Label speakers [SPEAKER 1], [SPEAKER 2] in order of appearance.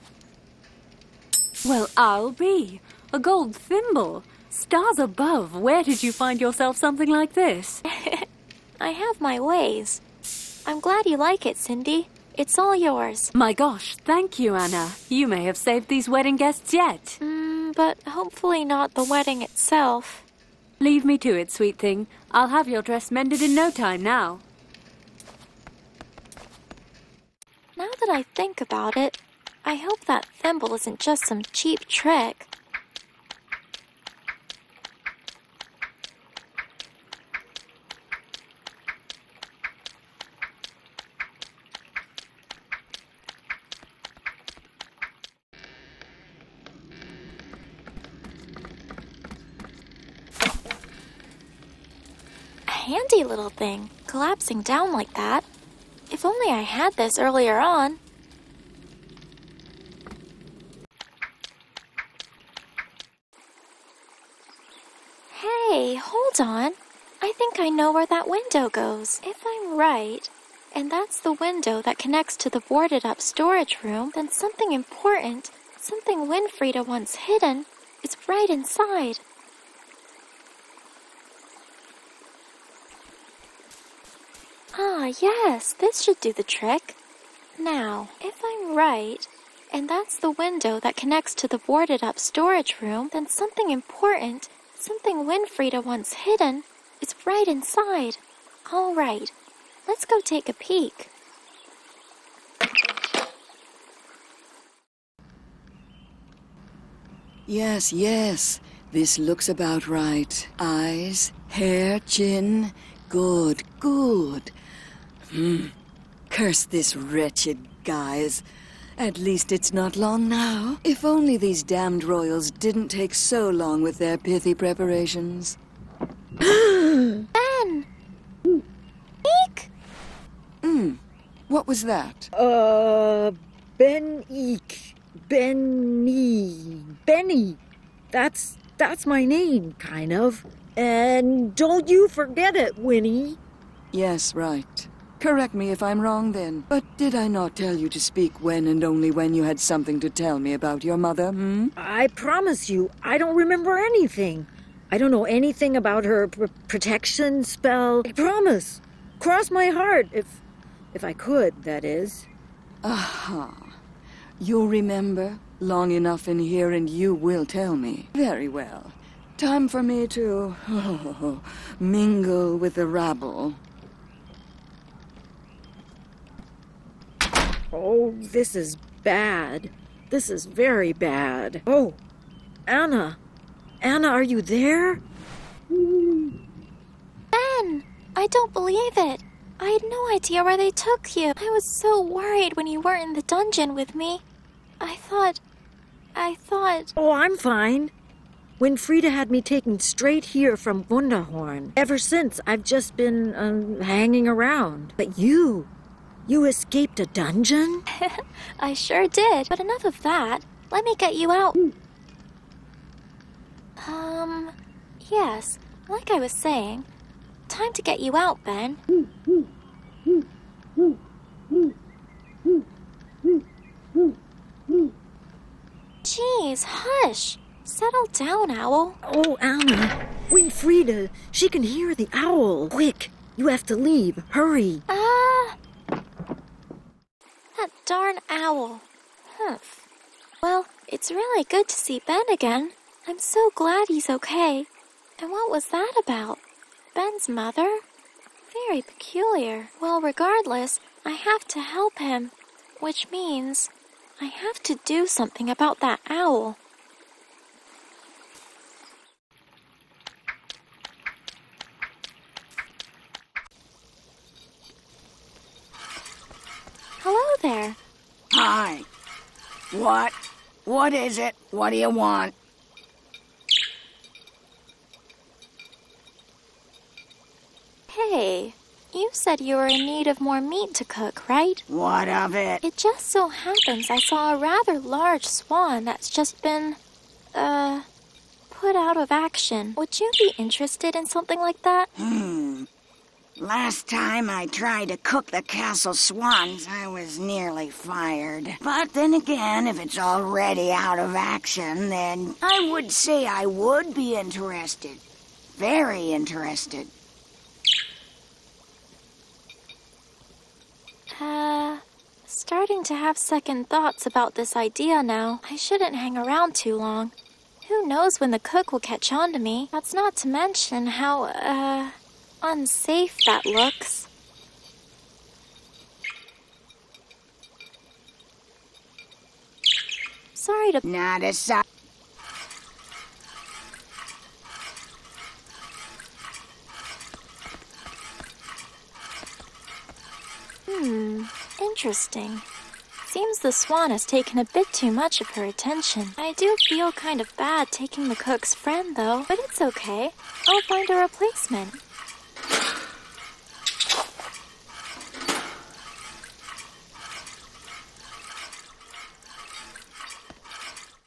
[SPEAKER 1] Well, I'll be. A gold thimble. Stars above, where did you find yourself something like this?
[SPEAKER 2] I have my ways. I'm glad you like it, Cindy. It's all yours.
[SPEAKER 1] My gosh, thank you, Anna. You may have saved these wedding guests yet.
[SPEAKER 2] Mm, but hopefully not the wedding itself.
[SPEAKER 1] Leave me to it, sweet thing. I'll have your dress mended in no time now.
[SPEAKER 2] Now that I think about it, I hope that thimble isn't just some cheap trick. A handy little thing, collapsing down like that. If only I had this earlier on. Hey, hold on. I think I know where that window goes. If I'm right, and that's the window that connects to the boarded up storage room, then something important, something Winfrieda once hidden, is right inside. Ah, yes, this should do the trick. Now, if I'm right, and that's the window that connects to the boarded up storage room, then something important, something Winfrieda once hidden, is right inside. All right, let's go take a peek.
[SPEAKER 3] Yes, yes. This looks about right. Eyes, hair, chin. Good, good. Hmm. Curse this wretched guise. At least it's not long now. If only these damned royals didn't take so long with their pithy preparations.
[SPEAKER 2] Ben! Eek!
[SPEAKER 3] Hmm. What was that?
[SPEAKER 4] Uh, Ben Eek. Benny. Benny. That's that's my name, kind of. And don't you forget it, Winnie.
[SPEAKER 3] Yes, right. Correct me if I'm wrong then. But did I not tell you to speak when and only when you had something to tell me about your mother, hmm?
[SPEAKER 4] I promise you, I don't remember anything. I don't know anything about her pr- protection spell. I promise. Cross my heart, if if I could, that is.
[SPEAKER 3] Aha. You'll remember long enough in here and you will tell me. Very well. Time for me to mingle with the rabble.
[SPEAKER 4] Oh, this is bad. This is very bad. Oh, Anna. Anna, are you there?
[SPEAKER 2] Ben! I don't believe it. I had no idea where they took you. I was so worried when you weren't in the dungeon with me. I thought. I thought.
[SPEAKER 4] Oh, I'm fine. Winfrieda had me taken straight here from Wunderhorn, ever since I've just been um, hanging around. But you, you escaped a dungeon?
[SPEAKER 2] I sure did. But enough of that. Let me get you out. Um, yes, like I was saying, time to get you out, Ben. Jeez, hush. Settle down, Owl.
[SPEAKER 4] Oh, Anna, Winfrieda, she can hear the owl. Quick, you have to leave. Hurry.
[SPEAKER 2] Ah! Darn owl. Humph. Well, it's really good to see Ben again. I'm so glad he's okay. And what was that about? Ben's mother? Very peculiar. Well, regardless, I have to help him. Which means I have to do something about that owl. There.
[SPEAKER 5] Hi. What? What is it? What do you want?
[SPEAKER 2] Hey, you said you were in need of more meat to cook, right?
[SPEAKER 5] What of it?
[SPEAKER 2] It just so happens I saw a rather large swan that's just been, uh, put out of action. Would you be interested in something like that?
[SPEAKER 5] Hmm. Last time I tried to cook the castle swans, I was nearly fired. But then again, if it's already out of action, then I would say I would be interested. Very interested.
[SPEAKER 2] Uh, starting to have second thoughts about this idea now. I shouldn't hang around too long. Who knows when the cook will catch on to me? That's not to mention how, uh, unsafe that looks. Sorry to.
[SPEAKER 5] Not a so-
[SPEAKER 2] Hmm, interesting. Seems the swan has taken a bit too much of her attention. I do feel kind of bad taking the cook's friend, though, but it's okay. I'll find a replacement.